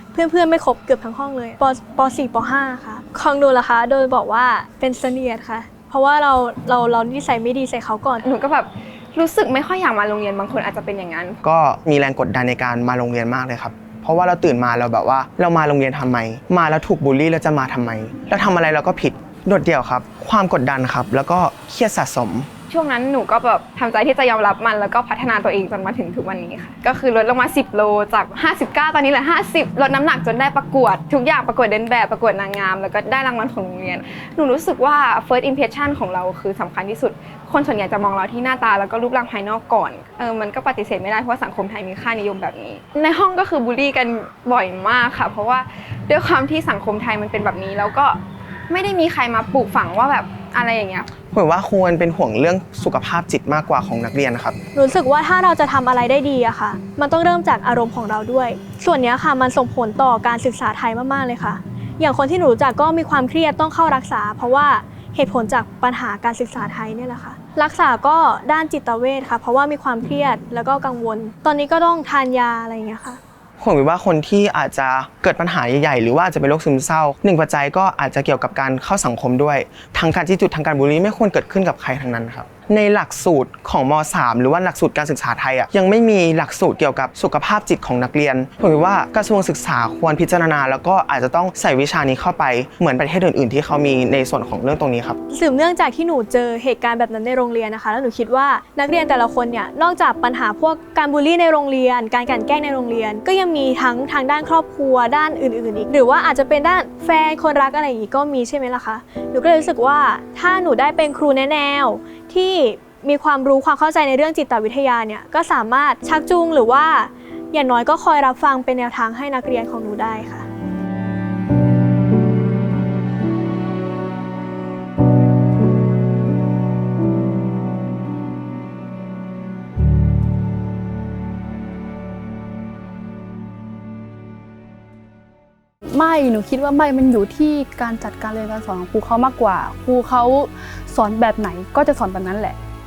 เพื่อนๆไม่ครบเกือบทั้งห้องเลยปป4ป5ค่ะของหนูล่ะคะโดยบอกว่าเป็นเสนียดค่ะ เพราะว่าเราเราเรานิสัยไม่ดีใส่เขาก่อน หนูก็แบบรู้สึกไม่ค่อยอยากมาโรงเรียนบางคนอาจจะเป็นอย่างนั้น ก็มีแรงกดดันในการมาโรงเรียนมากเลยครับ เพราะว่าเราตื่นมาเราแบบว่าเรามาโรงเรียนทำไม มาแล้วถูกบูลลี่แล้วจะมาทำไมแล้วทำอะไรเราก็ผิดโดดเดี่ยวครับ ความกดดันครับ แล้วก็เครียดสะสม ช่วงนั้นหนูก็แบบทำใจที่จะยอมรับมัน แล้วก็พัฒนาตัวเองจนมาถึงทุกวันนี้ค่ะ ก็คือลดลงมา 10 โลจาก 59 ตอนนี้เหลือ 50 ลดน้ำหนักจนได้ประกวด ทุกอย่างประกวดเดินแบบประกวดนางงาม แล้วก็ได้รางวัลของโรงเรียน หนูรู้สึกว่า first impression ของเราคือสำคัญที่สุด คนส่วนใหญ่จะมองเราที่หน้าตาแล้วก็รูปร่างภายนอกก่อนเออมันก็ปฏิเสธไม่ได้เพราะว่าสังคมไทยมีค่านิยมแบบนี้ ในห้องก็คือบูลลี่กันบ่อยมากค่ะ เพราะว่าด้วยความที่สังคมไทยมันเป็นแบบนี้แล้วก็ไม่ได้มีใครมาปลูกฝังว่าแบบ อะไรอย่างเงี้ย ผมว่าควรเป็นห่วงเรื่องสุขภาพจิตมากกว่าของนักเรียนนะครับ รู้สึกว่าถ้าเราจะทำอะไรได้ดีอะค่ะ มันต้องเริ่มจากอารมณ์ของเราด้วย ส่วนเนี้ยค่ะมันส่งผลต่อการศึกษาไทยมาก ๆ เลยค่ะ อย่างคนที่หนูรู้จักก็มีความเครียดต้องเข้ารักษา เพราะว่าเหตุผลจากปัญหาการศึกษาไทยเนี่ยแหละค่ะ รักษาก็ด้านจิตเวชค่ะ เพราะว่ามีความเครียดแล้วก็กังวล ตอนนี้ก็ต้องทานยาอะไรอย่างเงี้ยค่ะ ผมคิดว่าคนที่อาจจะเกิดปัญหาใหญ่ๆ หรือว่าอาจจะเป็นโรคซึมเศร้าหนึ่งปัจจัยก็อาจจะเกี่ยวกับการเข้าสังคมด้วยทางการจี้จุดทางการบูลลี่ไม่ควรเกิดขึ้นกับใครทั้งนั้นครับ ในหลักสูตรของม .3 หรือว่าหลักสูตรการศึกษาไทยอะยังไม่มีหลักสูตรเกี่ยวกับสุขภาพจิตของนักเรียนผมว่ากระทรวงศึกษาควรพิจารณา แล้วก็อาจจะต้องใส่วิชานี้เข้าไปเหมือนประเทศอื่น ๆ ที่เขามีในส่วนของเรื่องตรงนี้ครับสืบเนื่องจากที่หนูเจอเหตุการณ์แบบนั้นในโรงเรียนนะคะ แล้วหนูคิดว่านักเรียนแต่ละคนเนี่ยนอกจากปัญหาพวกการบูลลี่ในโรงเรียน การกลั่นแกล้งในโรงเรียน ก็ยังมีทั้งทางด้านครอบครัวด้านอื่น ๆ อีก หรือว่าอาจจะเป็นด้านแฟนคนรักอะไรอย่างงี้ก็มีใช่ไหมล่ะคะหนูก็เลยรู้สึกว่าถ้าหนูได้เป็นครูแนแนว ที่มีความรู้ความเข้าใจในเรื่องจิตวิทยาเนี่ยก็สามารถชักจูงหรือว่าอย่างน้อยก็คอยรับฟังเป็นแนวทางให้นักเรียนของหนูได้ค่ะไม่หนูคิดว่าไม่มันอยู่ที่การจัดการเรียนการสอนของครูเขามากกว่าครูเขา สอนแบบไหนก็จะสอนแบบนั้นแหละ